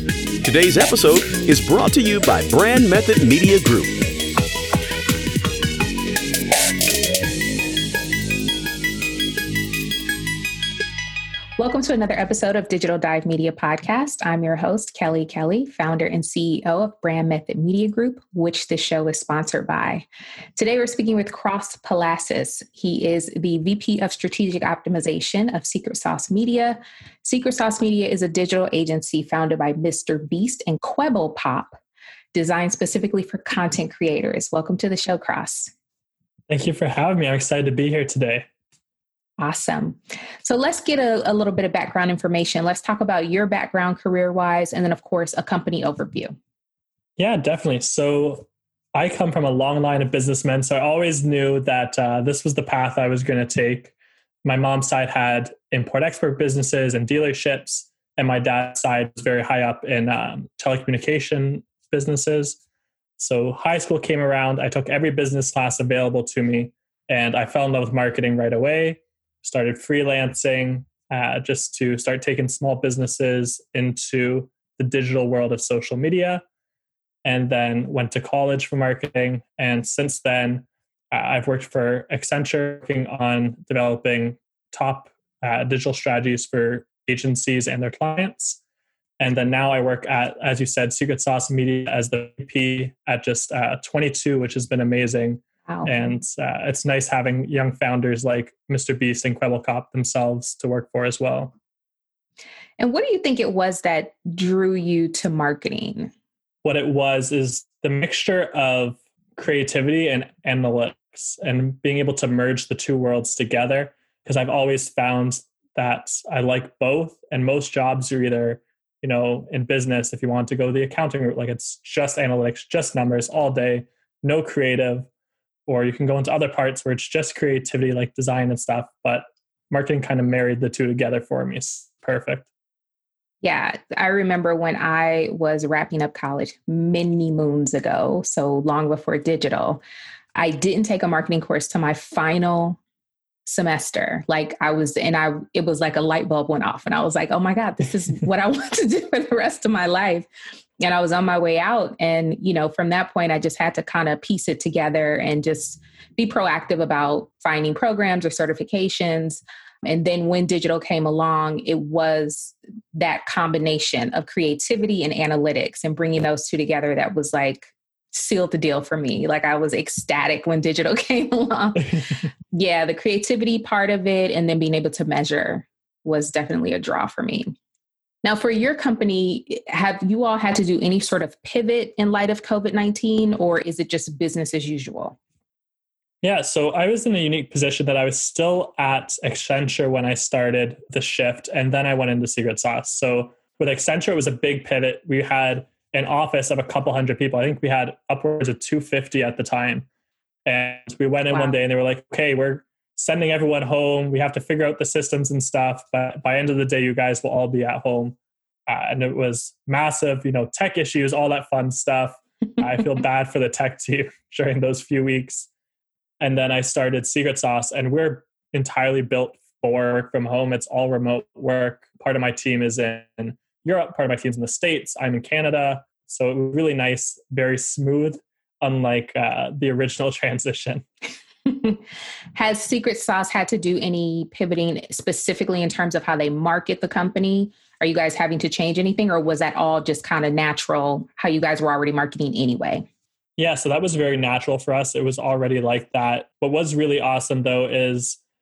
Today's episode is brought to you by Brand Method Media Group. Welcome to another episode of Digital Dive Media Podcast. I'm your host, Kelly Kelly, founder and CEO of Brand Method Media Group, which this show is sponsored by. Today, we're speaking with Cross Palalas. He is the VP of Strategic Optimization of Secret Sauce Media. Secret Sauce Media is a digital agency founded by Mr. Beast and Kwebbelkop, designed specifically for content creators. Welcome to the show, Cross. Thank you for having me. I'm excited to be here today. Awesome. So let's get a, a, little bit of background information. Let's talk about your background career wise, and then, of course, a company overview. Yeah, definitely. So I come from a long line of businessmen. So I always knew that uh, this was the path I was going to take. My mom's side had import export businesses and dealerships, and my dad's side was very high up in um, telecommunication businesses. So high school came around. I took every business class available to me, and I fell in love with marketing right away started freelancing uh, just to start taking small businesses into the digital world of social media and then went to college for marketing. And since then uh, i've worked for accenture working on developing top uh, digital strategies for agencies and their clients. And then now i work at as you said secret sauce media as the vp at just uh, 22 which has been amazing Wow. And uh, it's nice having young founders like Mr. Beast and Kwebbelkop themselves to work for as well. And what do you think it was that drew you to marketing? What it was is the mixture of creativity and analytics and being able to merge the two worlds together. Because I've always found that I like both, and most jobs are either you know in business if you want to go the accounting route like it's just analytics just numbers all day no creative or you can go into other parts where it's just creativity like design and stuff but marketing kind of married the two together for me. It's perfect. Yeah i remember when i was wrapping up college many moons ago so long before digital i didn't take a marketing course to my final semester like i was and i it was like a light bulb went off and i was like oh my god this is what i want to do for the rest of my life and I was on my way out. And, you know, from that point, I just had to kind of piece it together and just be proactive about finding programs or certifications. And then when digital came along, it was that combination of creativity and analytics and bringing those two together that was like sealed the deal for me. Like I was ecstatic when digital came along. yeah, the creativity part of it and then being able to measure was definitely a draw for me. Now, for your company, have you all had to do any sort of pivot in light of COVID 19, or is it just business as usual? Yeah, so I was in a unique position that I was still at Accenture when I started the shift, and then I went into Secret Sauce. So with Accenture, it was a big pivot. We had an office of a couple hundred people. I think we had upwards of 250 at the time. And we went in wow. one day and they were like, okay, we're sending everyone home. We have to figure out the systems and stuff. But by end of the day, you guys will all be at home. Uh, and it was massive, you know, tech issues, all that fun stuff. I feel bad for the tech team during those few weeks. And then I started Secret Sauce, and we're entirely built for work from home. It's all remote work. Part of my team is in Europe, part of my team's in the States. I'm in Canada. So it was really nice, very smooth, unlike uh, the original transition. Has Secret Sauce had to do any pivoting specifically in terms of how they market the company? Are you guys having to change anything, or was that all just kind of natural how you guys were already marketing anyway? Yeah, so that was very natural for us. It was already like that. What was really awesome though is